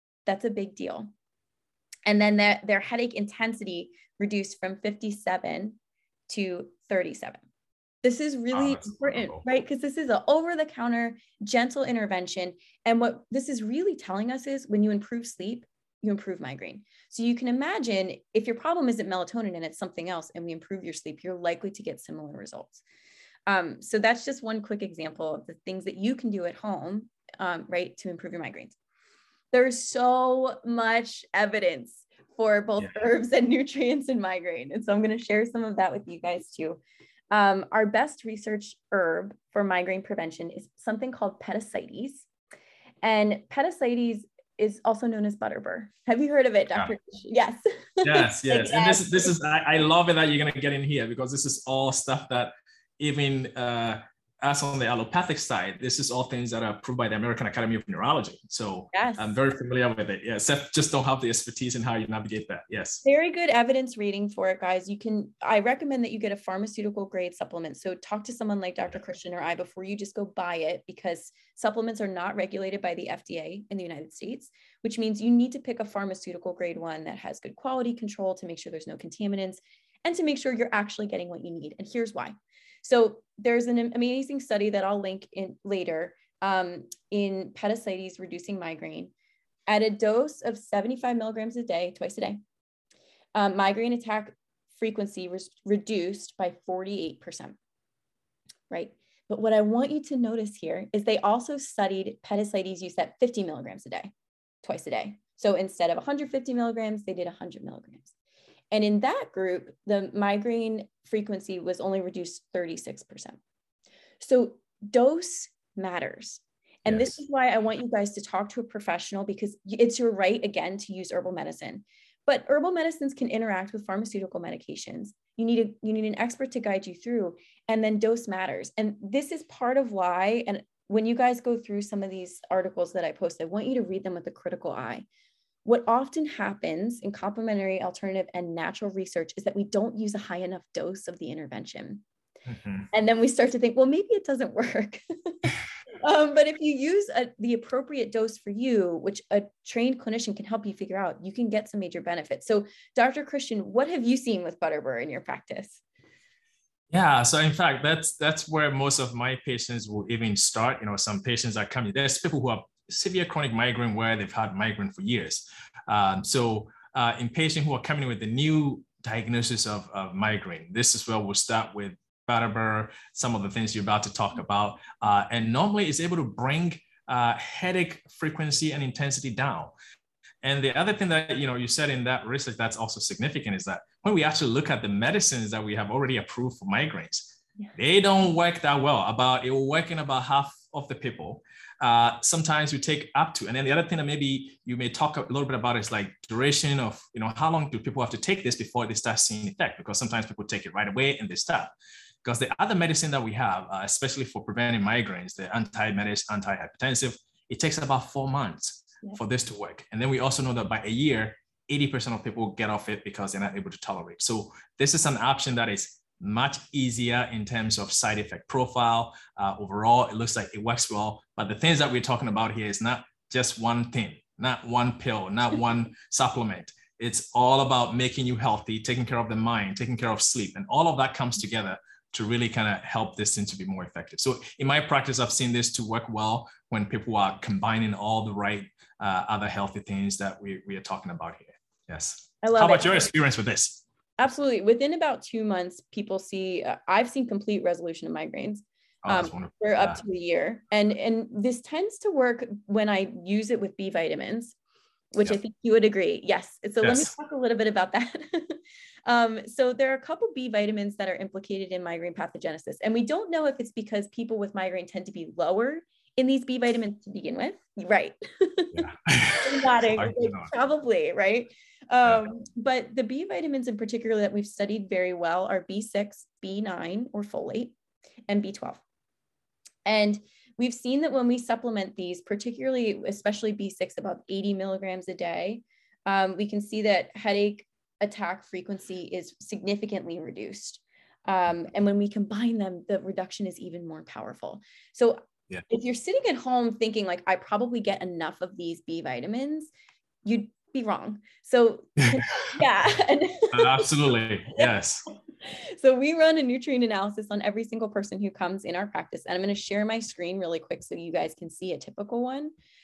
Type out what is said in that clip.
That's a big deal. And then their, their headache intensity reduced from 57 to 37. This is really oh, important, right? Because this is an over the counter, gentle intervention. And what this is really telling us is when you improve sleep, you improve migraine. So you can imagine if your problem isn't melatonin and it's something else, and we improve your sleep, you're likely to get similar results. Um, so that's just one quick example of the things that you can do at home, um, right, to improve your migraines. There's so much evidence for both yeah. herbs and nutrients in migraine. And so I'm going to share some of that with you guys too. Um, our best researched herb for migraine prevention is something called petasites. And petasites is also known as butterbur. Have you heard of it, Dr. Yeah. Yes. Yes, yes. and this, this is, I, I love it that you're going to get in here because this is all stuff that even uh, as on the allopathic side, this is all things that are approved by the American Academy of Neurology. So yes. I'm very familiar with it. Yeah, except just don't have the expertise in how you navigate that. Yes. Very good evidence reading for it, guys. You can, I recommend that you get a pharmaceutical grade supplement. So talk to someone like Dr. Christian or I before you just go buy it because supplements are not regulated by the FDA in the United States, which means you need to pick a pharmaceutical grade one that has good quality control to make sure there's no contaminants and to make sure you're actually getting what you need. And here's why. So there's an amazing study that I'll link in later um, in petasites reducing migraine at a dose of 75 milligrams a day, twice a day. Um, migraine attack frequency was reduced by 48%, right? But what I want you to notice here is they also studied petasites use at 50 milligrams a day, twice a day. So instead of 150 milligrams, they did 100 milligrams. And in that group, the migraine frequency was only reduced 36%. So dose matters. And Yes. this is why I want you guys to talk to a professional because it's your right, again, to use herbal medicine. But herbal medicines can interact with pharmaceutical medications. You need a you need an expert to guide you through, and then dose matters. And this is part of why. And when you guys go through some of these articles that I post, I want you to read them with a critical eye. What often happens in complementary, alternative, and natural research is that we don't use a high enough dose of the intervention Mhm. and then we start to think well maybe it doesn't work um, but if you use a, the appropriate dose for you which a trained clinician can help you figure out you can get some major benefits so dr christian what have you seen with butterbur in your practice Yeah, so in fact, that's that's where most of my patients will even start. You know, some patients are coming. There's people who have severe chronic migraine where they've had migraine for years. Um, so uh, in patients who are coming with a new diagnosis of, of migraine, this is where we'll start with Butterbur, some of the things you're about to talk about, uh, and normally it's able to bring uh, headache frequency and intensity down. And the other thing that you know you said in that research that's also significant is that when we actually look at the medicines that we have already approved for migraines, Yeah. they don't work that well. About it will work in about half of the people. Uh, sometimes we take up to, and then the other thing that maybe you may talk a little bit about is like duration of, you know, how long do people have to take this before they start seeing effect? Because sometimes people take it right away and they stop. Because the other medicine that we have, uh, especially for preventing migraines, the anti-medicine, antihypertensive, it takes about four months Yeah. for this to work. And then we also know that by a year, 80% of people get off it because they're not able to tolerate. So this is an option that is much easier in terms of side effect profile. Uh, overall, it looks like it works well. But the things that we're talking about here is not just one thing, not one pill, not one supplement. It's all about making you healthy, taking care of the mind, taking care of sleep, and all of that comes together to really kind of help this thing to be more effective. So in my practice, I've seen this to work well when people are combining all the right uh, other healthy things that we, we are talking about here. Yes. i love How about it your experience with this? Absolutely within about two months people see uh, i've seen complete resolution of migraines Oh, um, up to a year. And and this tends to work when I use it with B vitamins, which I think you would agree. Yes. So let me talk a little bit about that. um, so there are a couple B vitamins that are implicated in migraine pathogenesis, and we don't know if it's because people with migraine tend to be lower in these B vitamins to begin with. Right. Yeah. Nodding, like, probably right. Yeah. Um, but the B vitamins in particular that we've studied very well are B6, B9, or folate, and B12. And we've seen that when we supplement these, particularly, especially B6, above 80 milligrams a day, um, we can see that headache attack frequency is significantly reduced. Um, and when we combine them, the reduction is even more powerful. So Yeah. if you're sitting at home thinking like, I probably get enough of these B vitamins, you'd be wrong. So yeah. Absolutely. Yes. so we run a nutrient analysis on every single person who comes in our practice. And I'm going to share my screen really quick so you guys can see a typical one.